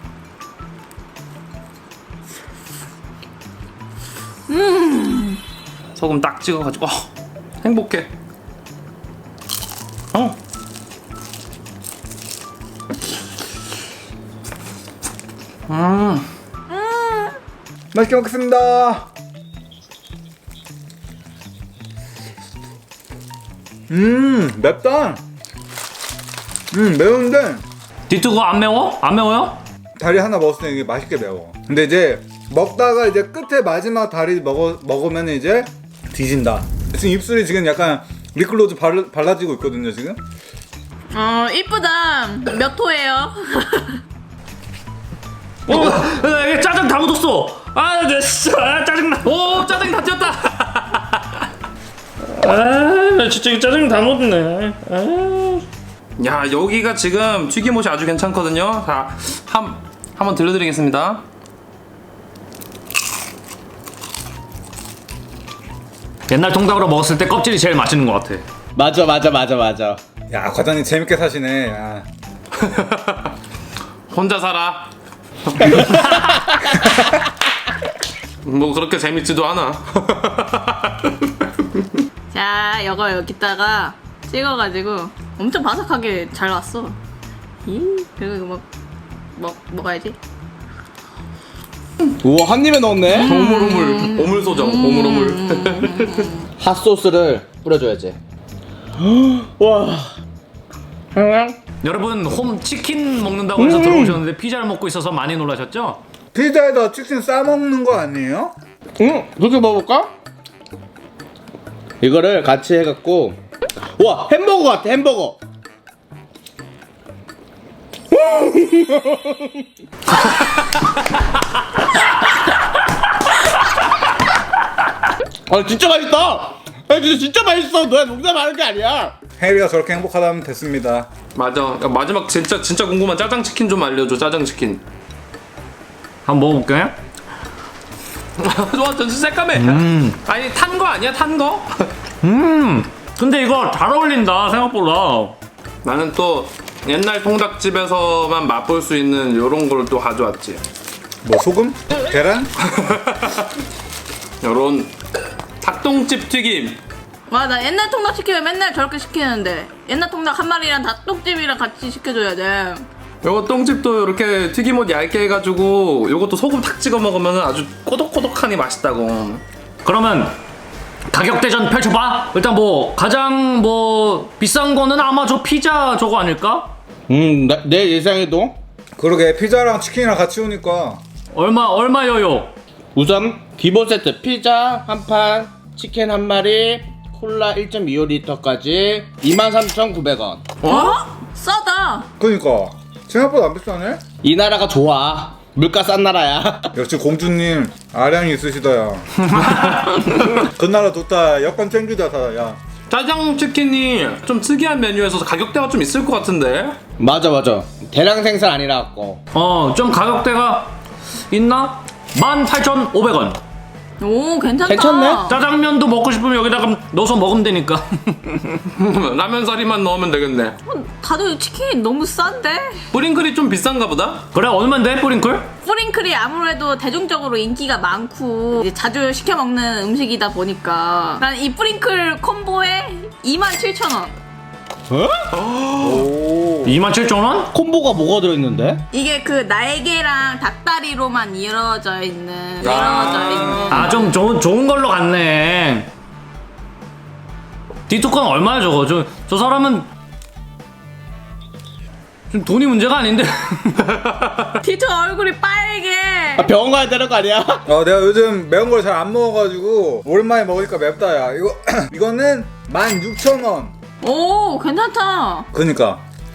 소금 딱 찍어가지고 어, 행복해. 어. 음. 맛있게 먹겠습니다. 음 맵다. 음 매운데 디트 그거 안 매워? 안 매워요? 다리 하나 먹었을 때 이게 맛있게 매워. 근데 이제 먹다가 이제 끝에 마지막 다리 먹어 먹으면 이제 뒤진다. 지금 입술이 지금 약간 리클로즈 발, 발라지고 있거든요 지금. 어 이쁘다. 몇 호예요? 어, 야, 얘 짜장 다 묻었어. 아, 나 진짜 아, 짜증나. 오 짜장이 다 튀었다. 아, 나 진짜 이 짜장 다 묻네. 아. 야 여기가 지금 튀김옷이 아주 괜찮거든요. 자 한 한번 들려드리겠습니다. 옛날 통닭으로 먹었을 때 껍질이 제일 맛있는 것 같아. 맞아 맞아 맞아 맞아. 야 과장님 재밌게 사시네. 야. 혼자 살아. 뭐 그렇게 재밌지도 않아. 자, 이거 여기다가 찍어가지고 엄청 바삭하게 잘 왔어. 이 그리고 이거 먹, 먹 먹어야지. 우와 한 입에 넣었네. 오물오물 오물 소정 오물오물. 핫소스를 뿌려줘야지. 와. 여러분 홈 치킨 먹는다고 해서 들어오셨는데 피자를 먹고 있어서 많이 놀라셨죠? 피자에다 치킨 싸 먹는 거 아니에요? 응, 그렇게 먹어볼까? 이거를 같이 해갖고 와 햄버거 같아 햄버거. 아 진짜 맛있다. 아 진짜 진짜 맛있어. 너야 농담하는 게 아니야. 해리가 저렇게 행복하다면 됐습니다. 맞아. 야, 마지막 진짜 진짜 궁금한 짜장 치킨 좀 알려줘. 짜장 치킨. 한번 먹어볼게. 좋아, 전수 새까매. 아니 탄 거 아니야? 탄 거? 음, 근데 이거 잘 어울린다 생각보다. 나는 또 옛날 통닭집에서만 맛볼 수 있는 요런 걸 또 가져왔지. 뭐 소금? 계란? 요런 닭똥집 튀김. 와, 나 옛날 통닭 시키면 맨날 저렇게 시키는데 옛날 통닭 한 마리랑 닭똥집이랑 같이 시켜줘야 돼. 요거 똥집도 이렇게 튀김옷 얇게 해가지고 요것도 소금 탁 찍어 먹으면 아주 꼬독꼬독하니 맛있다고. 그러면 가격 대전 펼쳐봐. 일단 뭐 가장 뭐 비싼 거는 아마 저 피자 저거 아닐까? 음, 나- 내 예상에도 그러게 피자랑 치킨이랑 같이 오니까 얼마 얼마여요? 우선 기본 세트 피자 한 판, 치킨 한 마리, 콜라 1.25리터까지 23,900원. 어? 싸다. 그니까 생각보다 안 비싸네? 이 나라가 좋아. 물가 싼 나라야. 역시 공주님 아량이 있으시다야 그 나라 좋다 여권 챙기자 다야 짜장 치킨이 좀 특이한 메뉴여서 가격대가 좀 있을 것 같은데. 맞아 맞아. 대량 생산 아니라 갖고. 어, 좀 가격대가 있나? 18,500원. 오, 괜찮다. 괜찮네? 짜장면도 먹고 싶으면 여기다가 넣어서 먹으면 되니까. 라면 사리만 넣으면 되겠네. 어, 다들 치킨 너무 싼데? 뿌링클이 좀 비싼가 보다. 그래, 얼마인데, 뿌링클? 프링클이 아무래도 대중적으로 인기가 많고 이제 자주 시켜 먹는 음식이다 보니까 난이 프링클 콤보에 27,000원. 27,000원? 콤보가 뭐가 들어있는데? 이게 그 날개랑 닭다리로만 이루어져 있는 이루어져 있는 아, 좀 좋은, 좋은 걸로 갔네. 디토콘 얼마야, 저거? 저, 저 사람은. 좀 돈이 문제가 아닌데. 디토 얼굴이 빨개. 아, 병원 가야 되는 거 아니야? 어 내가 요즘 매운 걸 잘 안 먹어가지고 오랜만에 먹으니까 맵다 야 이거 이거는 16,000원 오 괜찮다. 그니까